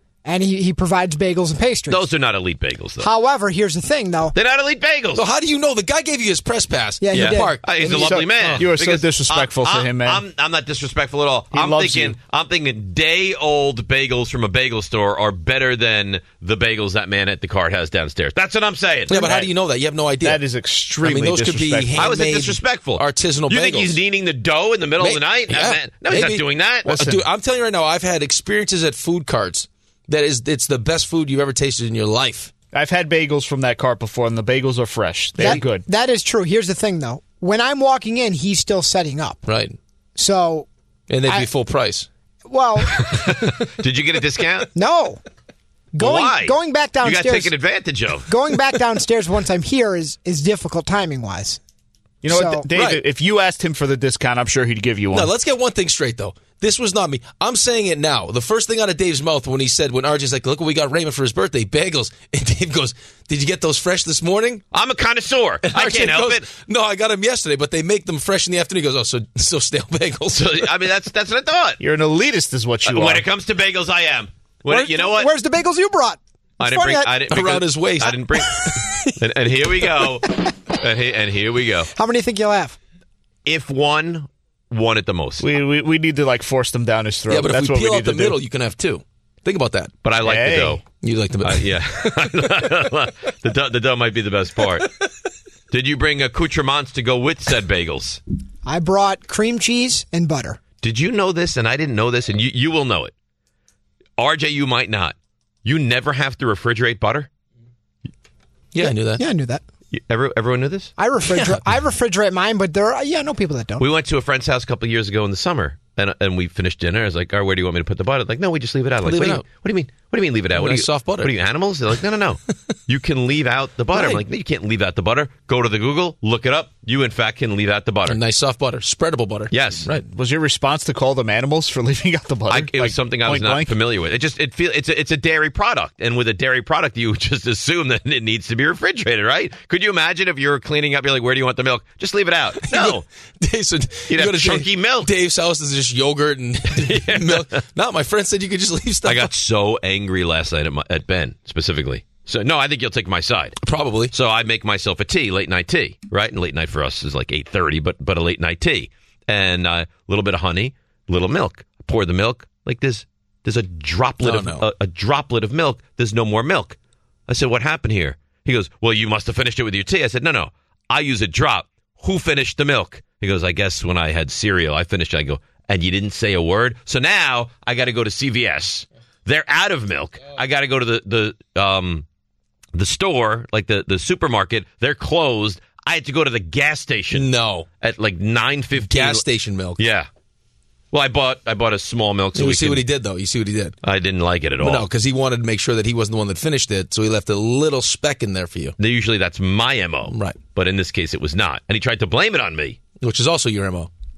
and he, he provides bagels and pastries. Those are not elite bagels, though. However, here's the thing though. They're not elite bagels. So how do you know the guy gave you his press pass? Yeah, he in did. the park. Uh, he's And "Oh, a you- lovely man. you are so Because disrespectful to I'm- him, man. I'm, I'm not disrespectful at all. I'm loves thinking, you. I'm thinking, day old bagels from a bagel store are better than the bagels that man at the cart has downstairs. That's what I'm saying. Yeah, but how do you know that? You have no idea. That is I extremely mean, those could be disrespectful. How is it handmade disrespectful? Artisanal You bagels. think he's kneading the dough in the middle of the night? Yeah, Uh, no, he's not maybe. Uh, doing that. Well, dude, I'm telling you right now, I've had experiences at food carts that is it's the best food you've ever tasted in your life. I've had bagels from that cart before, and the bagels are fresh. They're that- good. That is true. Here's the thing though. When I'm walking in, he's still setting up. Right. So, And they'd I- be full price. well, Did you get a discount? no. Going Why? going back You got downstairs. taken advantage of. going back downstairs once I'm here is is difficult timing wise. You know So- what, David? Right. If you asked him for the discount, I'm sure he'd give you one. Now, let's get one thing straight, though. This was not me. I'm saying it now. The first thing out of Dave's mouth when he said, when RJ's like, look what we got Raymond for his birthday, bagels. And Dave goes, did you get those fresh this morning? I'm a connoisseur. I RJ can't help goes, it. No, I got them yesterday, but they make them fresh in the afternoon. He goes, oh, so, so stale bagels. So, I mean, that's that's what I thought. You're an elitist, is what you are. When it comes to bagels, I am. When, Where's- you know what? Where's the bagels you brought? I It's didn't bring. funny, I- I didn't bring Around his waist. I didn't bring. and, and here we go. And, he, and here we go. How many think you'll have? If one, one at the most. we, we we need to like force them down his throat. yeah, but That's if we what peel we out need the to do. middle, you can have two. Think about that. But I like Hey. the dough. You like the middle. Yeah, the dough, the dough might be the best part. Did you bring accoutrements to go with said bagels? I brought cream cheese and butter. Did you know this? And I didn't know this, and you you will know it. RJ, you might not. You never have to refrigerate butter. yeah, I knew that. Yeah, I knew that. You, every, everyone knew this. I refrigerate. I refrigerate mine, but there are yeah, I know people Oh. that don't. We went to a friend's house a couple years ago in the summer, and and we finished dinner. I was like, "All right, where do you want me to put the butter?" Like, no, we just leave it out. Like, Leave what, it do you, out. what do you mean? What do you mean leave it out? What do Nice you soft butter. What are you animals? They're like, no, no, no. you can leave out the butter. I'm Right. like, no, you can't leave out the butter. Go to the Google, look it up. You in fact can leave out the butter. A nice soft butter, spreadable butter. Yes, Right. Was your response to call them animals for leaving out the butter? I, it Like, was something I was point not blank? familiar with. It just it feel it's a, it's a dairy product, and with a dairy product, you would just assume that it needs to be refrigerated, right? Could you imagine if you were cleaning up, you're like, where do you want the milk? Just leave it out. No, Dave, so you have go to chunky Dave- milk. Dave's house is just yogurt and milk. No, my friend said you could just leave stuff. I got so angry last night at, my, at Ben specifically. So no, I think you'll take my side. probably. So I make myself a tea, late night tea, right? And late night for us is like eight thirty, but but a late night tea and uh, a little bit of honey, little milk. Pour the milk like this. There's a droplet No, of Oh, no. A, a droplet of milk. There's no more milk. I said, what happened here? He goes, well, you must have finished it with your tea. I said, no, no, I use a drop. Who finished the milk? He goes, I guess when I had cereal, I finished. it." I go, and you didn't say a word. So now I got to go to CVS. They're out of milk. I got to go to the the um the store, like the the supermarket, they're closed. I had to go to the gas station No at like nine fifteen. gas station milk. Yeah. Well, I bought I bought a small milk. So So we you see can- what he did, though. You see what he did. I didn't like it at all. No, because he wanted to make sure that he wasn't the one that finished it, so he left a little speck in there for you, They- Usually that's my mo. Right. But in this case, it was not, and he tried to blame it on me. which is also your mo.